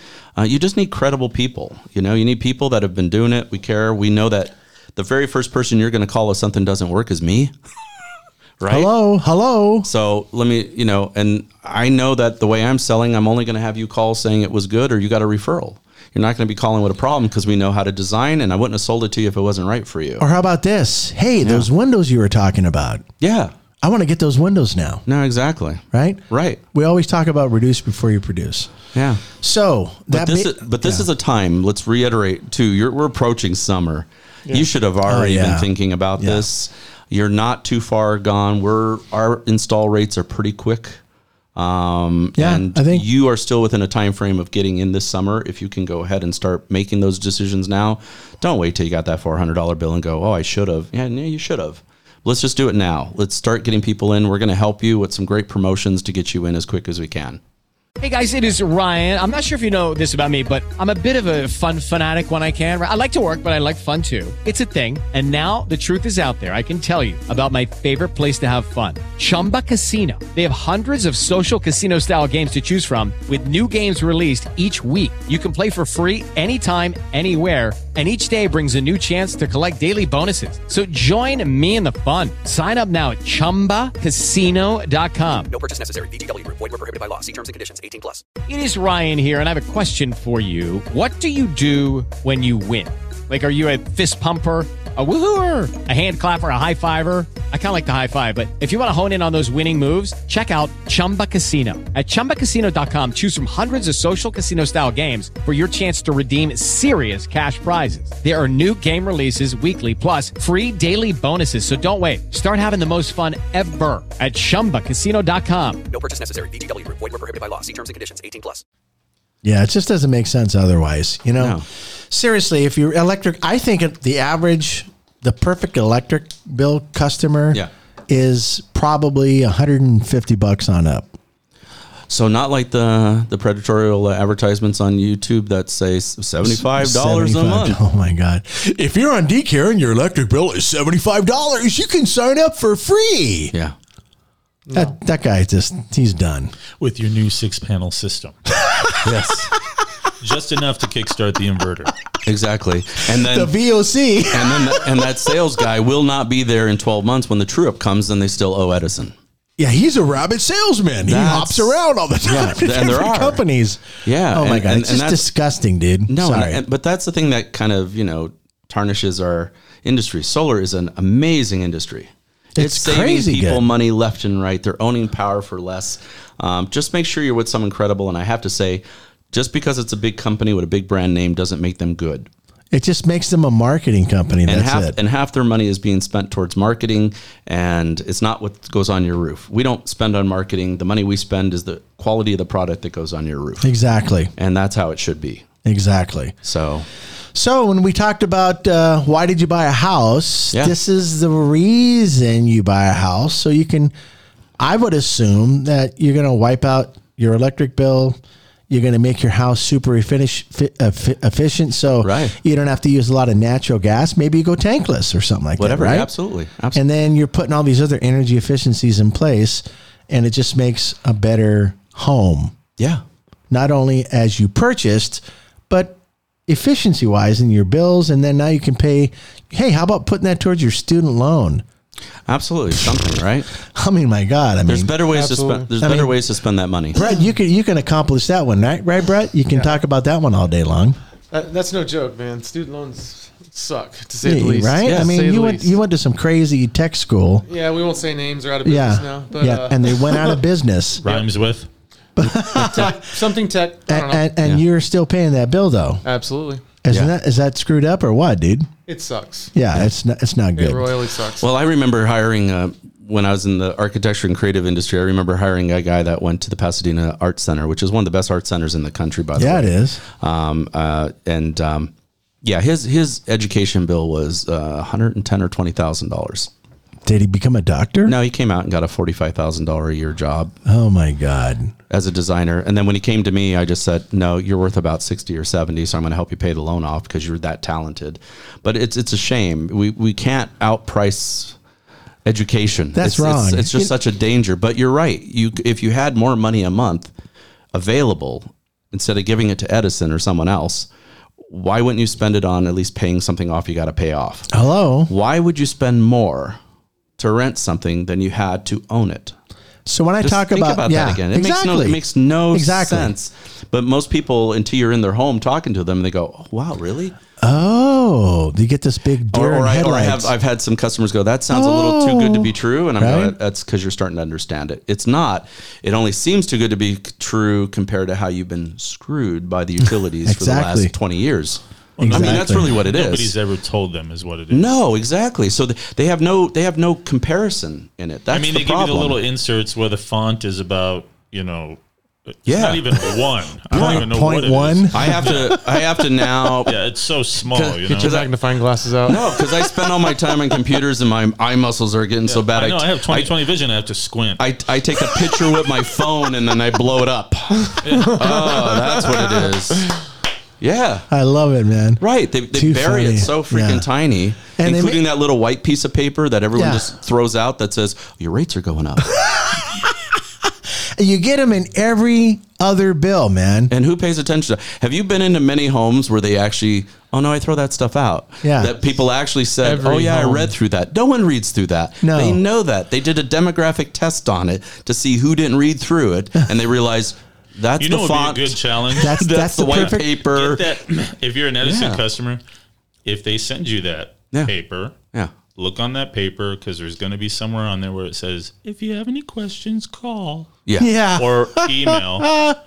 Uh, you just need credible people. You know, you need people that have been doing it. We care. We know that the very first person you're going to call if something doesn't work is me. right. Hello, hello. So let me, you know, and I know that the way I'm selling, I'm only going to have you call saying it was good or you got a referral. You're not going to be calling with a problem because we know how to design, and I wouldn't have sold it to you if it wasn't right for you. Or how about this? Hey, those windows you were talking about. Yeah. I want to get those windows now, No, exactly. right? Right. We always talk about reduce before you produce. Yeah. So But that this, be- is, but this is a time. Let's reiterate too. You're, we're approaching summer. You should have already yeah. been thinking about Yeah. this. You're not too far gone. We're our install rates are pretty quick. Um, Yeah, and I think- you are still within a time frame of getting in this summer. If you can go ahead and start making those decisions now, don't wait till you got that four hundred dollar bill and go, "Oh, I should have." Yeah, no, you should have. let's just do it now. Let's start getting people in. We're going to help you with some great promotions to get you in as quick as we can. Hey guys, it is Ryan. I'm not sure if you know this about me, but I'm a bit of a fun fanatic when I can. I like to work, but I like fun too. It's a thing. And now the truth is out there. I can tell you about my favorite place to have fun Chumba Casino. They have hundreds of social casino style games to choose from, with new games released each week. You can play for free anytime, anywhere. And each day brings a new chance to collect daily bonuses. So join me in the fun. Sign up now at chumbacasino.com. No purchase necessary. VGW Group. Void were prohibited by law. See terms and conditions. 18 plus. It is Ryan here, and I have a question for you. What do you do when you win? Like, are you a fist pumper? A woohooer, a hand clapper, a high fiver. I kind of like the high five, but if you want to hone in on those winning moves, check out Chumba Casino. At chumbacasino.com, choose from hundreds of social casino style games for your chance to redeem serious cash prizes. There are new game releases weekly, plus free daily bonuses. So don't wait. Start having the most fun ever at chumbacasino.com. No purchase necessary. VGW Group. Void were prohibited by law. See terms and conditions. 18 plus. Yeah, it just doesn't make sense otherwise. You know, No. seriously, if you're electric, I think it- the average, the perfect electric bill customer Yeah. is probably 150 bucks on up. So not like the the predatorial advertisements on YouTube that say seventy five dollars a month. Oh my God. If you're on DCare and your electric bill is $75, you can sign up for free. Yeah, That, that guy just, he's done. with your new six panel system. yes. Just enough to kickstart the inverter. exactly. And then The VOC. and then and that sales guy will not be there in twelve months when the true up comes and they still owe Edison. Yeah, he's a rabbit salesman. he That's- hops around all the Yeah, time to and there different are. companies. Yeah, Oh my and- God. and- it's and just that's- disgusting, dude. No, and- Sorry. and- but that's the thing that kind of you know tarnishes our industry. Solar is an amazing industry. It's crazy people good. money left and right. They're owning power for less. Um, just make sure you're with some incredible. And I have to say, just because it's a big company with a big brand name doesn't make them good. It just makes them a marketing company. and That's half it. and half their money is being spent towards marketing and it's not what goes on your roof we don't spend on marketing the money we spend is the quality of the product that goes on your roof exactly. and that's how it should be Exactly. so So when we talked about uh, why did you buy a house, Yeah. this is the reason you buy a house. So you can, I would assume that you're going to wipe out your electric bill. You're going to make your house super effic- fi- effi- efficient, so Right. you don't have to use a lot of natural gas. Maybe you go tankless or something like whatever that, right? absolutely absolutely And then you're putting all these other energy efficiencies in place, and it just makes a better home. yeah not only as you purchased, but efficiency wise in your bills. And then now you can pay, hey, how about putting that towards your student loan? absolutely something right I mean, my God, I there's mean, better ways to spend there's Mm-hmm. I better mean- ways to spend that money Brett, you can, you can accomplish that one, right? Right, Brett? You can talk about that one all day long. That, uh, that's no joke, man. Student loans suck to say the Yeah, least. right? To I say mean, the you went, least. you went to some crazy tech school. Yeah, we won't say names. They're out of business Yeah. now. But yeah. uh, and they went out of business. Rhymes with tech, something tech. I don't And, know. and, and you're still paying that bill, though. Absolutely, Isn't Yeah. that, is that screwed up or what, dude? it sucks. Yeah, it's not, it's not It good. royally sucks. Well, I remember hiring uh, when I was in the architecture and creative industry. I remember hiring a guy that went to the Pasadena Art Center, which is one of the best art centers in the country, by the Yeah, way. it is. Um, uh, and um, yeah, his his education bill was uh, one hundred and ten or twenty thousand dollars. Did he become a doctor? No, he came out and got a forty five thousand dollar a year job Oh, my God. as a designer. And then when he came to me, I just said, "No, you're worth about sixty or seventy, so I'm going to help you pay the loan off because you're that talented." But it's it's a shame we we can't outprice education. That's It's- it's- wrong. It's, just such a danger. But you're right. You if you had more money a month available instead of giving it to Edison or someone else. Why wouldn't you spend it on at least paying something off you got to pay off? Hello. Why would you spend more to rent something than you had to own it? So when I Just talk think about, about, yeah, that again. It exactly. makes no, it makes no Exactly. sense. But most people, until you're in their home talking to them, they go, oh, "Wow, really?" Oh, you get this big deer Or, in or, I, or I headlights. Oh. have, I've had some customers go, "That sounds a little too good to be true," and I'm Right. going, "That's because you're starting to understand it. It's not. It only seems too good to be c- true compared to how you've been screwed by the utilities for the Exactly. last 20 years. I mean, that's Exactly. really what it is. nobody's ever told them is what it is. No, exactly. So th- they have no they have no comparison in it. That's I mean, the they problem. give you the little inserts where the font is about you know It's Yeah. not even one. I don't even Point, know what point it one. is. I have to. I have to now. Yeah, it's so small. You know, Get your magnifying glasses out. No, because I spend all my time on computers and my eye muscles are getting so bad. I know I have t- 20/20 vision. I have to squint. I, I take a picture with my phone and then I blow it up. Oh, that's what it is. Yeah. I love it, man. Right. They, they Too bury funny. it so freaking Yeah. tiny, And they including make- that little white piece of paper that everyone Yeah. just throws out that says, Your rates are going up. You get them in every other bill, man. and who pays attention to Have you been into many homes where they actually, oh no, I throw that stuff out? Yeah. That people actually said, Every oh yeah, I home. read through that. No one reads through that. No. They know that. They did a demographic test on it to see who didn't read through it, and they realized that's you know, what the would font. be a good challenge. That's That's, that's the, the, white perfect. paper. Get that if you're an Edison Yeah. customer, if they send you that Yeah. paper, Yeah. look on that paper because there's going to be somewhere on there where it says, "If you have any questions, call Yeah. Yeah. or email.